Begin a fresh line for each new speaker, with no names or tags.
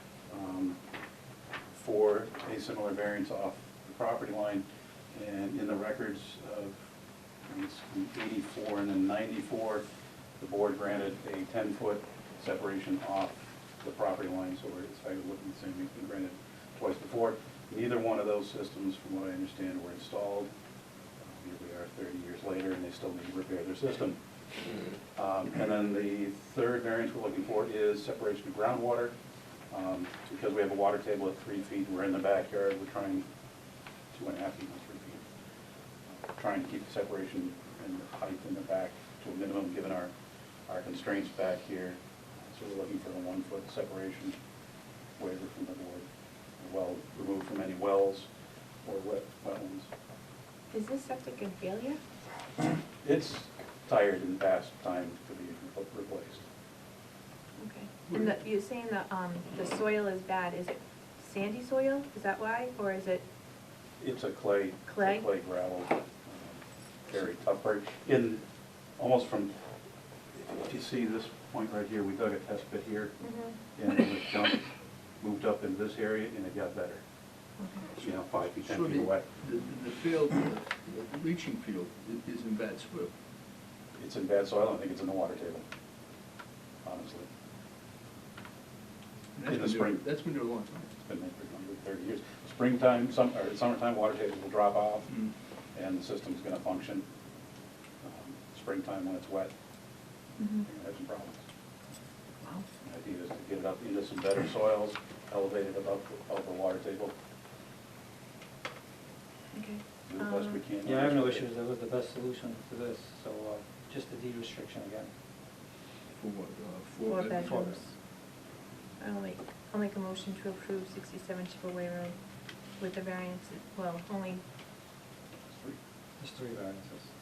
um, for a similar variance off the property line. And in the records of, I think it's from 84 and then 94, the board granted a 10-foot separation off the property line, so we're, it's like looking at the same, thing has been granted twice before. Neither one of those systems, from what I understand, were installed. Um, Here we are 30 years later, and they still need to repair their system. Um, And then the third variance we're looking for is separation of groundwater. Um, Because we have a water table at three feet, we're in the backyard, we're trying two and a half feet, not three feet. uh, Trying to keep the separation and the height in the back to a minimum, given our, our constraints back here. So we're looking for a one-foot separation waiver from the board, well, removed from any wells or wet, wetlands.
Is this septic in failure?
It's tired and past time to be re- replaced.
Okay. And the, you're saying the, um, the soil is bad, is it sandy soil, is that why, or is it,
It's a clay.
Clay?
Clay gravel, um, very tough break. In, almost from, if you see this point right here, we dug a test pit here,
Mm-hmm.
and it was dumped, moved up into this area, and it got better. You know, five feet,
So
ten feet
the-
away.
The, the field, the leaching field i- is in bad shape.
It's in bad soil, I think it's in the water table, honestly. In
And that's
the
been there-
spring.
That's been there a long time.
It's been there for 130 years. Springtime, some, or summertime, water tables will drop off.
Hmm.
and the system's gonna function. Um, Springtime when it's wet,
Mhm.
you're gonna have some problems.
Wow.
The idea is to get it up into some better soils, elevate it above, above the water table,
Okay.
do the best we
Um,
can.
Yeah, I have no issues, that was the best solution to this, so uh, just the deed restriction again.
For what, uh,
Four
four bedrooms?
bedrooms. I'll make, I'll make a motion to approve sixty-seven Chipaway Road with the variance, well, only,
There's three variances.
s-